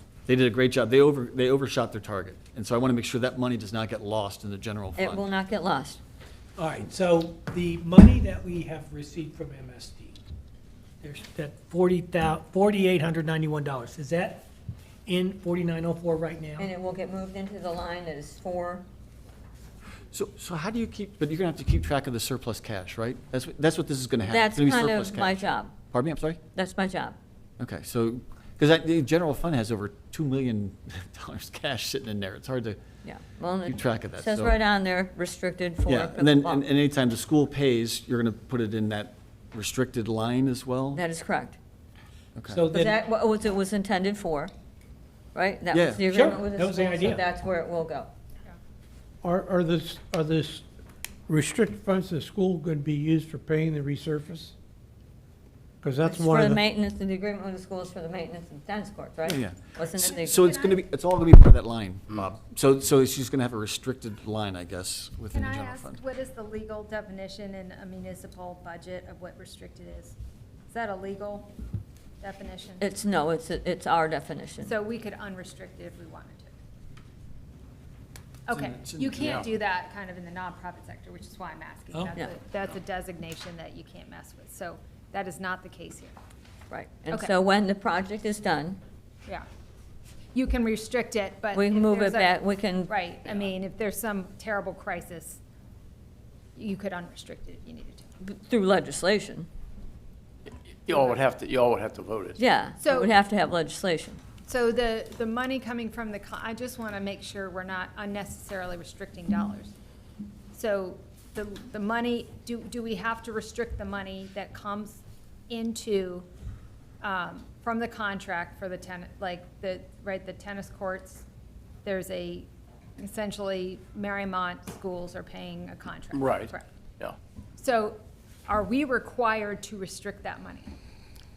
they did a great job. They over, they overshot their target. And so I want to make sure that money does not get lost in the general fund. It will not get lost. All right, so the money that we have received from MSD, there's that forty thou, forty-eight hundred ninety-one dollars, is that in forty-nine oh four right now? And it will get moved into the line that is for, So, so how do you keep, but you're going to have to keep track of the surplus cash, right? That's, what- that's what this is going to have. that's It's gonna be kind surplus of my cash. job. Pardon me, I'm sorry? That's my job. Okay, so, because the general fund has over $2 million cash sitting in there. It's hard to, Yeah. Well, Keep track of that, It says so- right on there, restricted for. yeah. for And then, the and and ball. anytime the school pays, you're going to put it in that restricted line as well? That is correct. Okay. So Was then, that what was- it was intended for, right? That Yeah. was the agreement Sure, with the that was the school, so idea. that's where it will go. Are, are this, are this restricted funds to the school going to be used for paying the resurface? Because that's It's one For of the the, maintenance, and the agreement with the schools for the maintenance of tennis courts, right? Yeah, yeah. Wasn't it the? S- So it's going to be, it's all going to be part of that line, Bob. So, so she's going to have a restricted line, I guess, within Can the I general ask, fund. what is the legal definition in a municipal budget of what restricted is? Is that a legal definition? It's, no, it's, it's our definition. So we could unrestrict it if we wanted to? It's in- Okay, it's in- you yeah. can't do that kind of in the nonprofit sector, which is why I'm asking. Oh. That's Yeah. a- That's a designation that you can't mess with, so that is not the case here. Right. And Okay. so when the project is done, Yeah. You can restrict it, but. we if move it there's a- back, we can. Right, I mean, if there's some terrible crisis, you could unrestrict it if you needed to. Through legislation, You all would have to, you all would have to vote it. yeah. So So- we'd have to have legislation. So the, the money coming from the, co- I just want to make sure we're not unnecessarily restricting dollars. So the, the money, do, do we have to restrict the money that comes into, um, from the contract for the tenant, like the, right, the tennis courts? There's a, essentially, Marymount schools are paying a contract. Right. Correct. Yeah. So are we required to restrict that money?